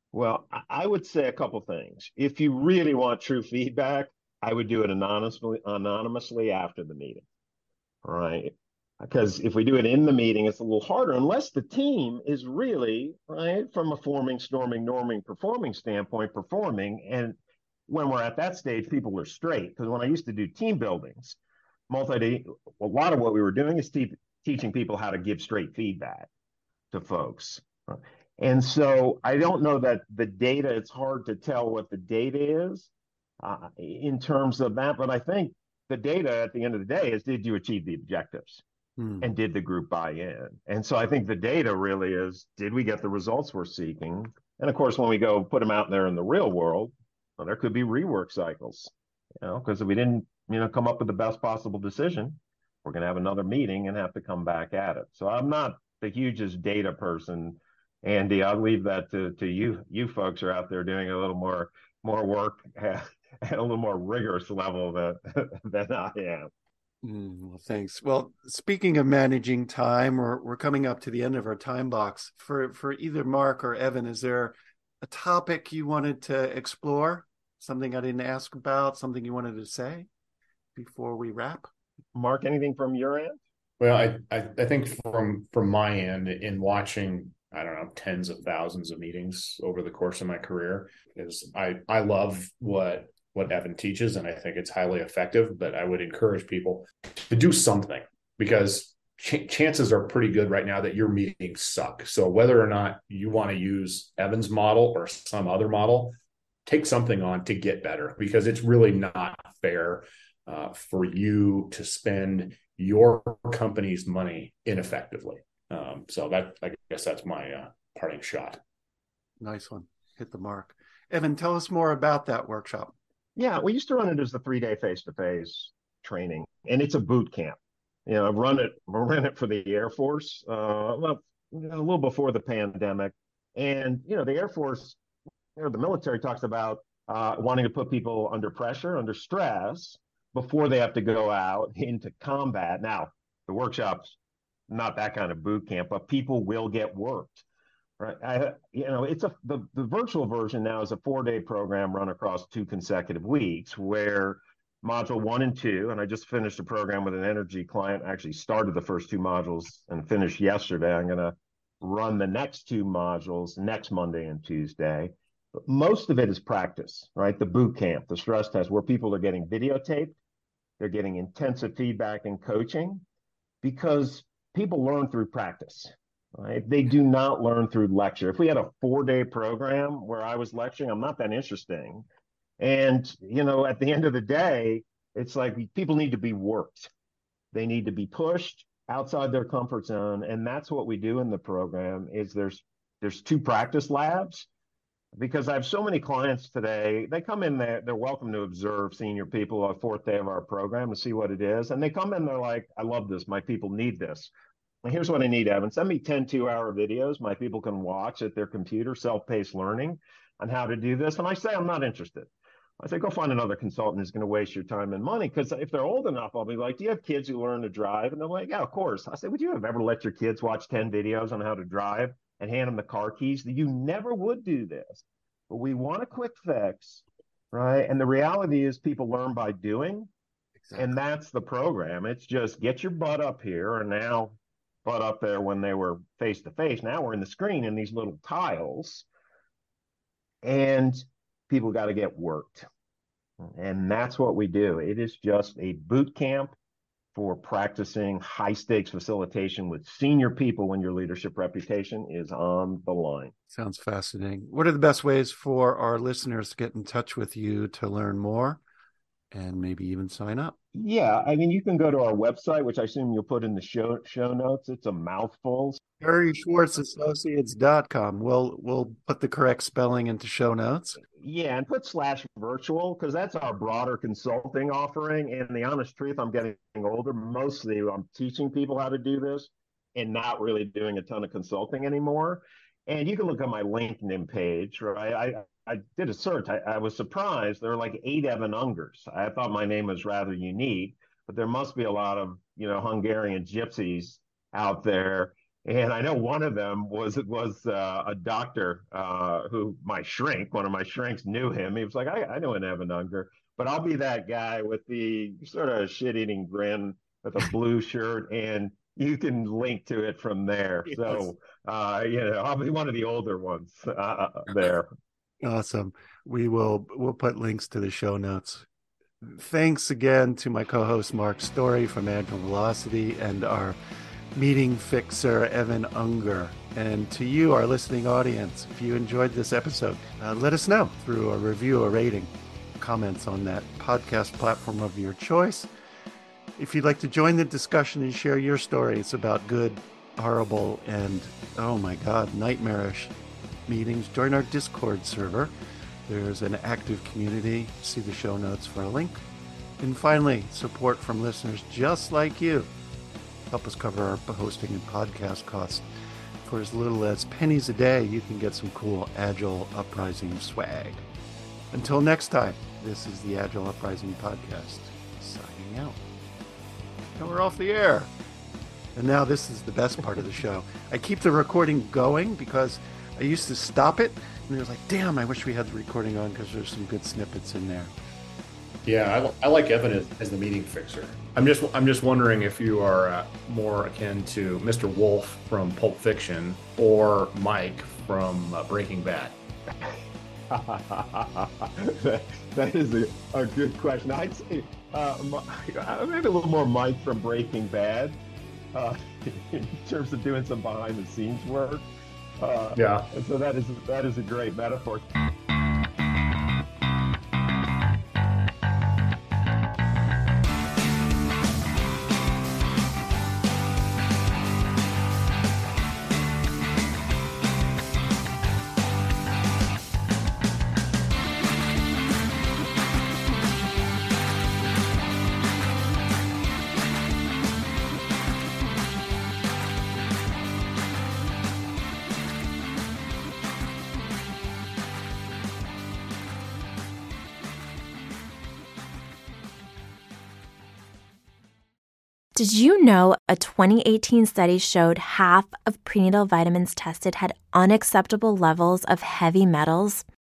Well, I would say a couple things. If you really want true feedback, I would do it anonymously anonymously after the meeting. Right. Because if we do it in the meeting, it's a little harder unless the team is really, right, from a forming, storming, norming, performing standpoint, performing. And when we're at that stage, people are straight. Because when I used to do team buildings, multi a lot of what we were doing is te- teaching people how to give straight feedback to folks. And so I don't know that the data, it's hard to tell what the data is uh, in terms of that. But I think the data at the end of the day is did you achieve the objectives? Hmm. And did the group buy in? And so I think the data really is did we get the results we're seeking? And of course, when we go put them out there in the real world, well, there could be rework cycles, you know, because if we didn't, you know, come up with the best possible decision, we're going to have another meeting and have to come back at it. So I'm not the hugest data person, Andy. I'll leave that to to you. You folks are out there doing a little more more work at a little more rigorous level than than I am. Mm, well, thanks. Well, speaking of managing time, we're we're coming up to the end of our time box. For for either Mark or Evan, is there a topic you wanted to explore? Something I didn't ask about? Something you wanted to say before we wrap? Mark, anything from your end? Well, I, I, I think from from my end, in watching, I don't know, tens of thousands of meetings over the course of my career, is I I love what what Evan teaches, and I think it's highly effective. But I would encourage people to do something because ch- chances are pretty good right now that your meetings suck. So whether or not you want to use Evan's model or some other model, take something on to get better because it's really not fair uh, for you to spend your company's money ineffectively. Um, so that I guess that's my uh, parting shot. Nice one. Hit the mark. Evan, tell us more about that workshop. Yeah, we used to run it as a three day face to face training, and it's a boot camp. You know, I've run it, ran it for the Air Force, uh, well, a little before the pandemic, and you know, the Air Force, you know, the military talks about uh, wanting to put people under pressure, under stress, before they have to go out into combat. Now, the workshop's not that kind of boot camp, but people will get worked. Right. I, you know, it's a the, the virtual version now is a four day program run across two consecutive weeks where module one and two, and I just finished a program with an energy client. I actually started the first two modules and finished yesterday. I'm going to run the next two modules next Monday and Tuesday. But most of it is practice, right? The boot camp, the stress test, where people are getting videotaped they're getting intensive feedback and coaching because people learn through practice. Right? They do not learn through lecture. If we had a four day program where I was lecturing, I'm not that interesting. And, you know, at the end of the day, it's like people need to be worked. They need to be pushed outside their comfort zone. And that's what we do in the program is there's there's two practice labs because I have so many clients today. They come in there, they're welcome to observe senior people on fourth day of our program to see what it is. And they come in, they're like, I love this. My people need this. And here's what I need, Evan. Send me 10 two hour videos my people can watch at their computer, self paced learning on how to do this. And I say, I'm not interested. I say, go find another consultant who's going to waste your time and money. Because if they're old enough, I'll be like, Do you have kids who learn to drive? And they're like, Yeah, of course. I say, Would you have ever let your kids watch 10 videos on how to drive? And hand them the car keys. You never would do this. But we want a quick fix, right? And the reality is people learn by doing. Exactly. And that's the program. It's just get your butt up here and now butt up there when they were face to face. Now we're in the screen in these little tiles. And people got to get worked. And that's what we do. It is just a boot camp for practicing high stakes facilitation with senior people when your leadership reputation is on the line. Sounds fascinating. What are the best ways for our listeners to get in touch with you to learn more and maybe even sign up? Yeah, I mean, you can go to our website, which I assume you'll put in the show show notes. It's a mouthful. Harry Schwartz Associates.com. We'll we'll put the correct spelling into show notes. Yeah, and put slash virtual because that's our broader consulting offering. And the honest truth, I'm getting older. Mostly I'm teaching people how to do this. and not really doing a ton of consulting anymore. And you can look at my LinkedIn page, right? I, I did a search. I, I was surprised. There are like eight Evan Ungers. I thought my name was rather unique, but there must be a lot of, you know, Hungarian gypsies out there. And I know one of them was was uh, a doctor uh, who my shrink, one of my shrinks knew him. He was like, I, I know an Evan Unger, but I'll be that guy with the sort of shit eating grin with a blue shirt and you can link to it from there. Yes. So, uh, you know, I'll be one of the older ones uh, uh there. Awesome. We will we'll put links to the show notes. Thanks again to my co-host Mark Story from Agile Velocity and our meeting fixer Evan Unger. And to you, our listening audience, if you enjoyed this episode, uh, let us know through a review or rating, comments on that podcast platform of your choice. If you'd like to join the discussion and share your stories about good, horrible, and oh my God, nightmarish meetings, join our Discord server. There's an active community. See the show notes for a link. And finally, support from listeners just like you. Help us cover our hosting and podcast costs. For as little as pennies a day, you can get some cool Agile Uprising swag. Until next time, this is the Agile Uprising Podcast, signing out and we're off the air. And now this is the best part of the show. I keep the recording going because I used to stop it, and it was like, damn, I wish we had the recording on because there's some good snippets in there. Yeah, I, I like Evan as, as, the meeting fixer. I'm just I'm just wondering if you are uh, more akin to Mr. Wolf from Pulp Fiction or Mike from uh, Breaking Bad. that, that is a, a good question. I'd say uh, maybe a little more Mike from Breaking Bad uh, in terms of doing some behind the scenes work. Uh, yeah. And so that is that is a great metaphor. Did you know a 2018 study showed half of prenatal vitamins tested had unacceptable levels of heavy metals?